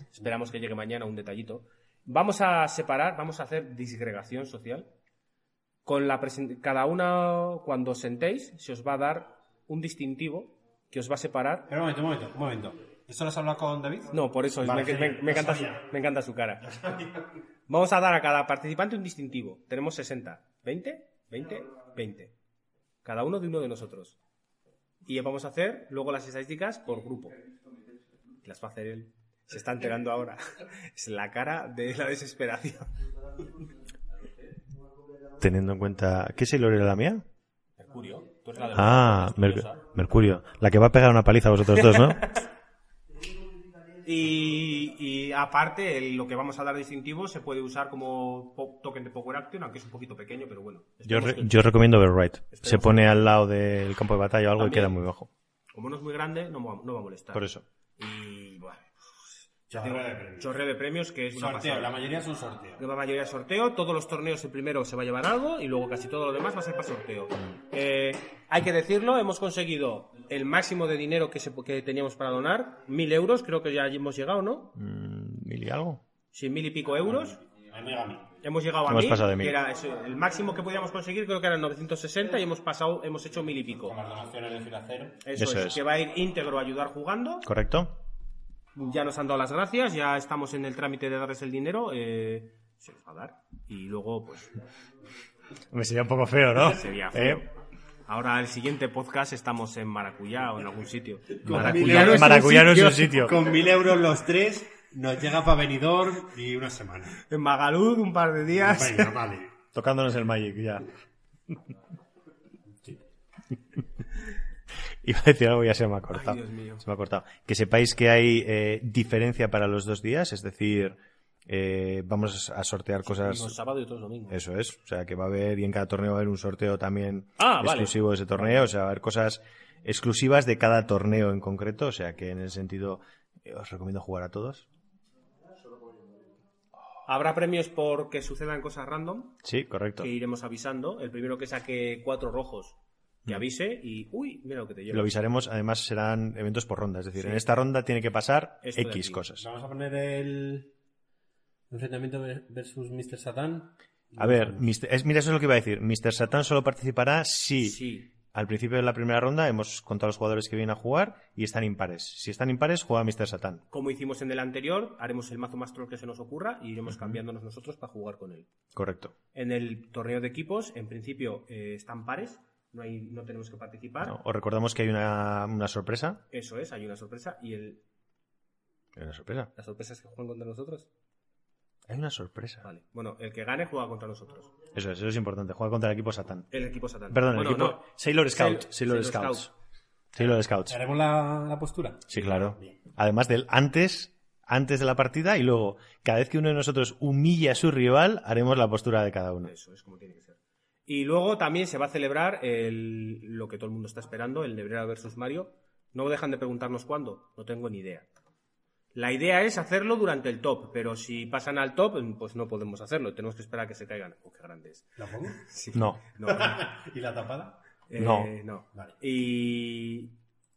esperamos que llegue mañana un detallito. Vamos a separar, vamos a hacer disgregación social. Con la presen- cada una, cuando os sentéis, se os va a dar un distintivo que os va a separar Pero un momento, un momento, un momento. ¿Esto lo has hablado con David? No, por eso, Vale, me, genial, me- lo me encanta su, sabía. me encanta su cara. Vamos a dar a cada participante un distintivo. Tenemos 60. 20, 20, 20. Cada uno de uno de nosotros. Y vamos a hacer luego las estadísticas por grupo. las va a hacer él. Se está enterando ahora. Es la cara de la desesperación. Teniendo en cuenta. ¿Qué Sailor era la mía? Mercurio. Tú eres la de los Ah, ojos, Merc- curiosa. Mercurio. La que va a pegar una paliza a vosotros dos, ¿no? Y, y aparte, el- lo que vamos a dar distintivo se puede usar como po- token de Power Action, aunque es un poquito pequeño, pero bueno. Yo, Esperemos re- que- yo recomiendo Override. Se Esperemos pone al lado del campo de batalla o algo También. y queda muy bajo. Como no es muy grande, no, va- no va a molestar. Por eso. Y bueno. pues, ya Chorreo tengo de premios. Chorreo de premios que es una Sorteo, pasada. la mayoría son sorteo. La mayoría es sorteo, todos los torneos el primero se va a llevar algo y luego casi todo lo demás va a ser para sorteo. Eh, hay que decirlo, hemos conseguido el máximo de dinero que, se- que teníamos para donar, mil euros, creo que ya hemos llegado, ¿no? ¿Mil y Mm, algo? Sí, mil y pico euros. Hemos llegado a Hemos mil, pasado de que mil. era eso, el máximo que podíamos conseguir creo que eran 960 y hemos pasado, hemos hecho mil y pico. Eso, Eso es, es. que va a ir íntegro a ayudar jugando. ¿Correcto? Ya nos han dado las gracias, ya estamos en el trámite de darles el dinero. eh, se les va a dar. Y luego, pues, Me sería un poco feo, ¿no? Sería feo. ¿Eh? Ahora, el siguiente podcast estamos en Maracuyá o en algún sitio. Con mil Maracuyá, euros no- un sitio. Con mil euros los tres, nos llega para Benidorm y una semana. En Magalud, un par de días. Venga, vale. Tocándonos el Magic, ya. Iba a decir algo y ya se me ha cortado. Dios mío. Se me ha cortado. Que sepáis que hay eh, diferencia para los dos días, es decir, eh, vamos a sortear cosas. Unos sábado y otros domingo. Eso es. O sea, que va a haber, y en cada torneo va a haber un sorteo también Ah, vale. exclusivo de ese torneo. O sea, va a haber cosas exclusivas de cada torneo en concreto. O sea, que en ese sentido eh, os recomiendo jugar a todos. Habrá premios por que sucedan cosas random Sí, correcto. que iremos avisando. El primero que saque cuatro rojos que avise y. Uy, mira lo que te llevo. Mm. Lo avisaremos. Además, serán eventos por ronda. Es decir, Sí. en esta ronda tiene que pasar Esto de X aquí. cosas. Pues Vamos a poner el enfrentamiento ver- versus Mr. Satan. A ver, Mr. es- mira, eso es lo que iba a decir. Mr. Satan solo participará si al principio de la primera ronda hemos contado a los jugadores que vienen a jugar y están impares. Si están impares, juega Mr. Satan. Como hicimos en el anterior, haremos el mazo más troll que se nos ocurra y iremos cambiándonos nosotros para jugar con él. Correcto. En el torneo de equipos, en principio, eh, están pares, no, hay, no tenemos que participar. ¿No? Os recordamos que hay una, una sorpresa. Eso es, hay una sorpresa. Y el, Hay una sorpresa. la sorpresa es que juegan contra nosotros. Hay una sorpresa. Vale. Bueno, el que gane juega contra nosotros. Eso es, eso es importante. Juega contra el equipo Satan. El equipo Satán. Perdón, Bueno, el equipo no. Sailor Sail- Scout. Sailor, Sailor Scouts. Scout. Sailor Scouts. ¿Haremos la, la postura? Sí, claro. Además del antes, antes de la partida y luego, cada vez que uno de nosotros humilla a su rival, haremos la postura de cada uno. Eso es como tiene que ser. Y luego también se va a celebrar el- lo que todo el mundo está esperando, el Nebrera versus Mario. No dejan de preguntarnos cuándo, no tengo ni idea. La idea es hacerlo durante el top, pero si pasan al top, pues no podemos hacerlo. Tenemos que esperar a que se caigan. Oh, qué grande es. ¿La pongo? Sí. No. No. ¿Y la tapada? Eh, No. Vale. Y